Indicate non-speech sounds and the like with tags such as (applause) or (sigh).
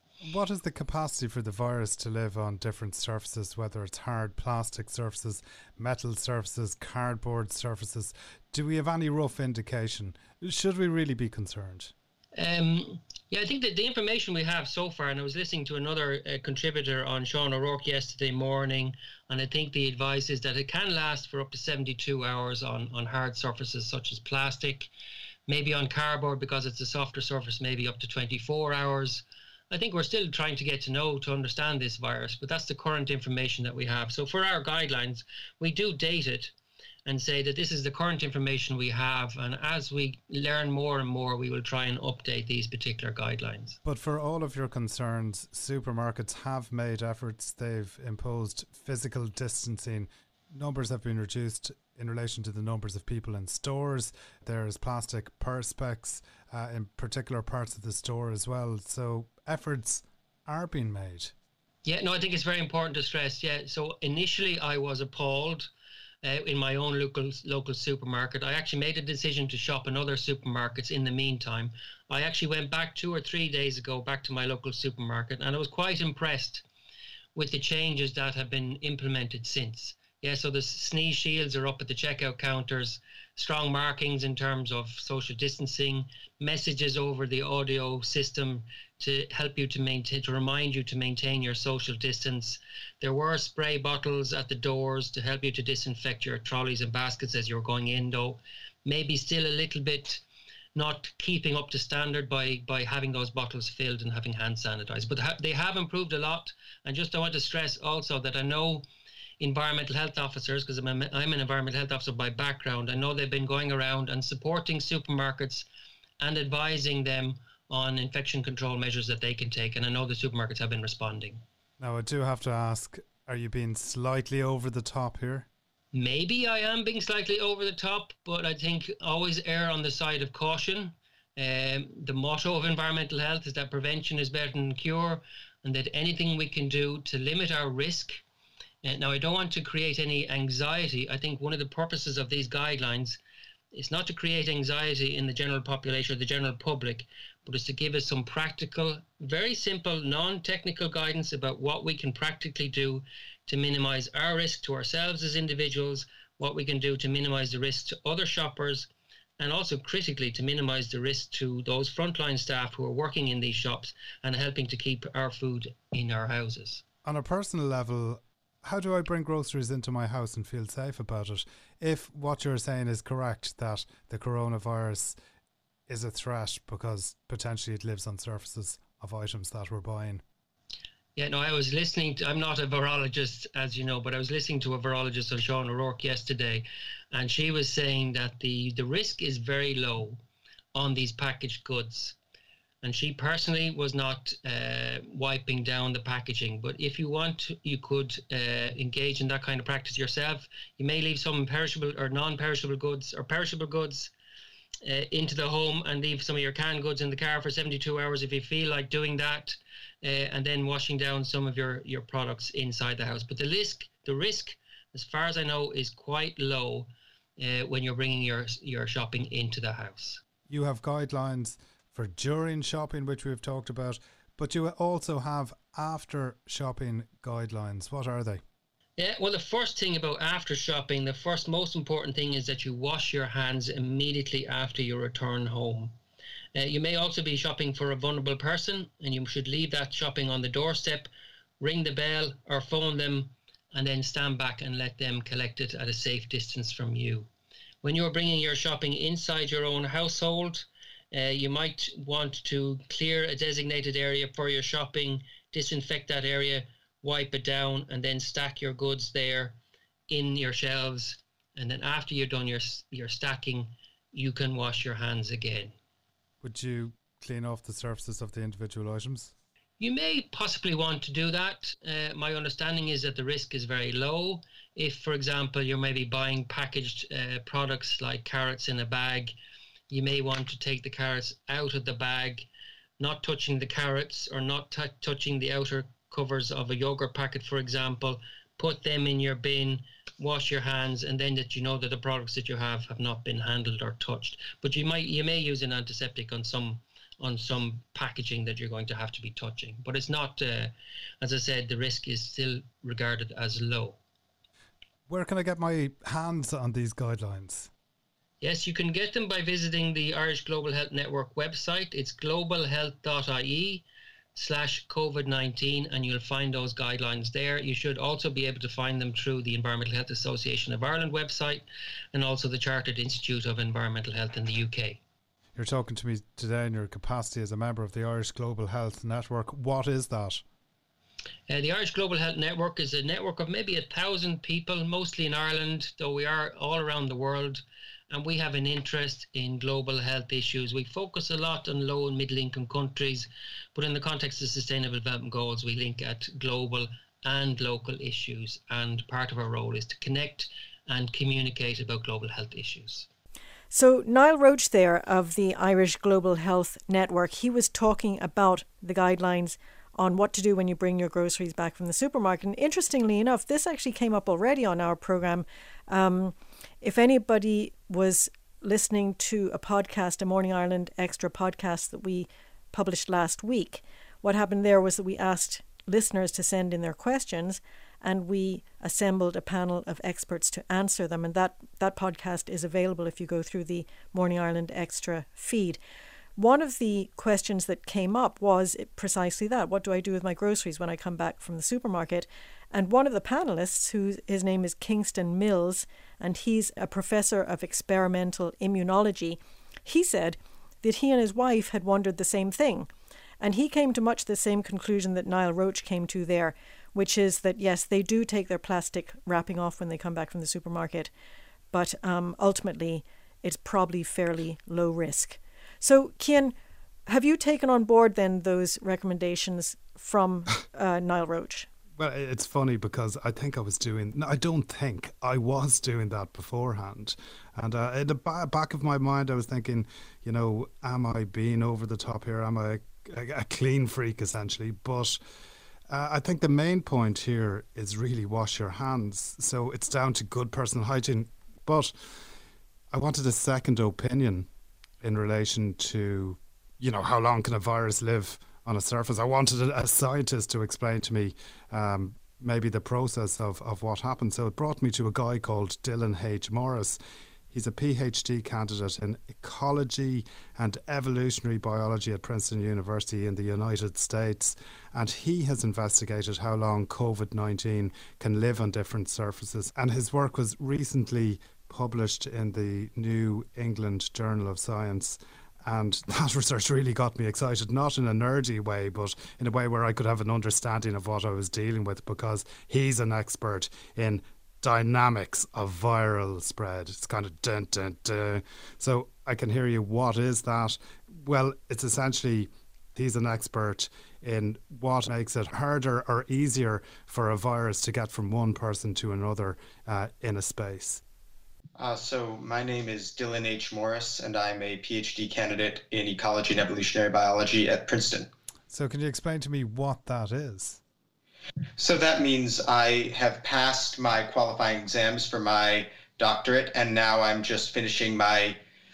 What is the capacity for the virus to live on different surfaces, whether it's hard plastic surfaces, metal surfaces, cardboard surfaces? Do we have any rough indication? Should we really be concerned? Um, yeah, I think that the information we have so far, and I was listening to another uh, contributor on Sean O'Rourke yesterday morning, and I think the advice is that it can last for up to 72 hours on, on hard surfaces such as plastic, maybe on cardboard because it's a softer surface, maybe up to 24 hours. I think we're still trying to get to know to understand this virus, but that's the current information that we have. So for our guidelines, we do date it and say that this is the current information we have. And as we learn more and more, we will try and update these particular guidelines. But for all of your concerns, supermarkets have made efforts. They've imposed physical distancing. Numbers have been reduced in relation to the numbers of people in stores. There's plastic perspex uh, in particular parts of the store as well. So efforts are being made. Yeah, no, I think it's very important to stress. Yeah, so initially I was appalled uh, in my own local local supermarket. I actually made a decision to shop in other supermarkets in the meantime. I actually went back two or three days ago back to my local supermarket, and I was quite impressed with the changes that have been implemented since. Yeah, so the sneeze shields are up at the checkout counters, strong markings in terms of social distancing, messages over the audio system to help you to maintain, to remind you to maintain your social distance. There were spray bottles at the doors to help you to disinfect your trolleys and baskets as you're going in, though maybe still a little bit not keeping up to standard by by having those bottles filled and having hand sanitized. But ha- they have improved a lot. And just I want to stress also that I know environmental health officers, because I'm, I'm an environmental health officer by background, I know they've been going around and supporting supermarkets and advising them on infection control measures that they can take. And I know the supermarkets have been responding. Now, I do have to ask are you being slightly over the top here? Maybe I am being slightly over the top, but I think always err on the side of caution. Um, the motto of environmental health is that prevention is better than cure, and that anything we can do to limit our risk. Uh, now, I don't want to create any anxiety. I think one of the purposes of these guidelines is not to create anxiety in the general population or the general public, but is to give us some practical, very simple, non technical guidance about what we can practically do to minimize our risk to ourselves as individuals, what we can do to minimize the risk to other shoppers, and also critically to minimize the risk to those frontline staff who are working in these shops and helping to keep our food in our houses. On a personal level, how do I bring groceries into my house and feel safe about it? If what you're saying is correct, that the coronavirus is a threat because potentially it lives on surfaces of items that we're buying. Yeah, no, I was listening to, I'm not a virologist, as you know, but I was listening to a virologist on Sean O'Rourke yesterday, and she was saying that the, the risk is very low on these packaged goods. And she personally was not uh, wiping down the packaging. But if you want, you could uh, engage in that kind of practice yourself. You may leave some perishable or non perishable goods or perishable goods uh, into the home and leave some of your canned goods in the car for 72 hours if you feel like doing that, uh, and then washing down some of your, your products inside the house. But the risk, the risk, as far as I know, is quite low uh, when you're bringing your your shopping into the house. You have guidelines for during shopping, which we've talked about, but you also have after shopping guidelines. What are they? Yeah, well, the first thing about after shopping, the first most important thing is that you wash your hands immediately after you return home. Uh, you may also be shopping for a vulnerable person, and you should leave that shopping on the doorstep, ring the bell, or phone them, and then stand back and let them collect it at a safe distance from you. When you're bringing your shopping inside your own household, uh, you might want to clear a designated area for your shopping, disinfect that area, wipe it down, and then stack your goods there in your shelves. And then after you're done your your stacking, you can wash your hands again. Would you clean off the surfaces of the individual items? You may possibly want to do that. Uh, my understanding is that the risk is very low. If, for example, you're maybe buying packaged uh, products like carrots in a bag, you may want to take the carrots out of the bag, not touching the carrots or not t- touching the outer covers of a yogurt packet, for example, put them in your bin, wash your hands, and then that you know that the products that you have have not been handled or touched. But you might you may use an antiseptic on some on some packaging that you're going to have to be touching. But it's not, uh, as I said, the risk is still regarded as low. Where can I get my hands on these guidelines? Yes, you can get them by visiting the Irish Global Health Network website. It's globalhealth.ie slash COVID 19, and you'll find those guidelines there. You should also be able to find them through the Environmental Health Association of Ireland website and also the Chartered Institute of Environmental Health in the UK. You're talking to me today in your capacity as a member of the Irish Global Health Network. What is that? Uh, the Irish Global Health Network is a network of maybe a thousand people, mostly in Ireland, though we are all around the world and we have an interest in global health issues. We focus a lot on low and middle income countries, but in the context of sustainable development goals, we link at global and local issues. And part of our role is to connect and communicate about global health issues. So, Niall Roche, there of the Irish Global Health Network, he was talking about the guidelines on what to do when you bring your groceries back from the supermarket. And interestingly enough, this actually came up already on our program. Um, if anybody was listening to a podcast, a Morning Ireland extra podcast that we published last week, what happened there was that we asked listeners to send in their questions and we assembled a panel of experts to answer them and that that podcast is available if you go through the Morning Ireland extra feed. One of the questions that came up was precisely that what do I do with my groceries when I come back from the supermarket? And one of the panelists, who his name is Kingston Mills, and he's a professor of experimental immunology, he said that he and his wife had wondered the same thing. And he came to much the same conclusion that Niall Roche came to there, which is that yes, they do take their plastic wrapping off when they come back from the supermarket, but um, ultimately it's probably fairly low risk. So, Cian, have you taken on board then those recommendations from (laughs) uh, Niall Roche? Well, it's funny because I think I was doing. I don't think I was doing that beforehand, and uh, in the back of my mind, I was thinking, you know, am I being over the top here? Am I a, a clean freak essentially? But uh, I think the main point here is really wash your hands. So it's down to good personal hygiene. But I wanted a second opinion in relation to, you know, how long can a virus live on a surface? I wanted a, scientist to explain to me um, maybe the process of, of what happened. So it brought me to a guy called Dylan H. Morris. He's a PhD candidate in ecology and evolutionary biology at Princeton University in the United States. And he has investigated how long COVID 19 can live on different surfaces. And his work was recently published in the New England Journal of Science. And (laughs) that research really got me excited, not in a nerdy way, but in a way where I could have an understanding of what I was dealing with because he's an expert in dynamics of viral spread. It's kind of dun dun dun. So I can hear you. What is that? Well, it's essentially he's an expert in what makes it harder or easier for a virus to get from one person to another uh, in a space. Uh, so my name is Dylan H. Morris, and I'm a PhD candidate in ecology and evolutionary biology at Princeton. So can you explain to me what that is? So that means I have passed my qualifying exams for my doctorate, and now I'm just finishing my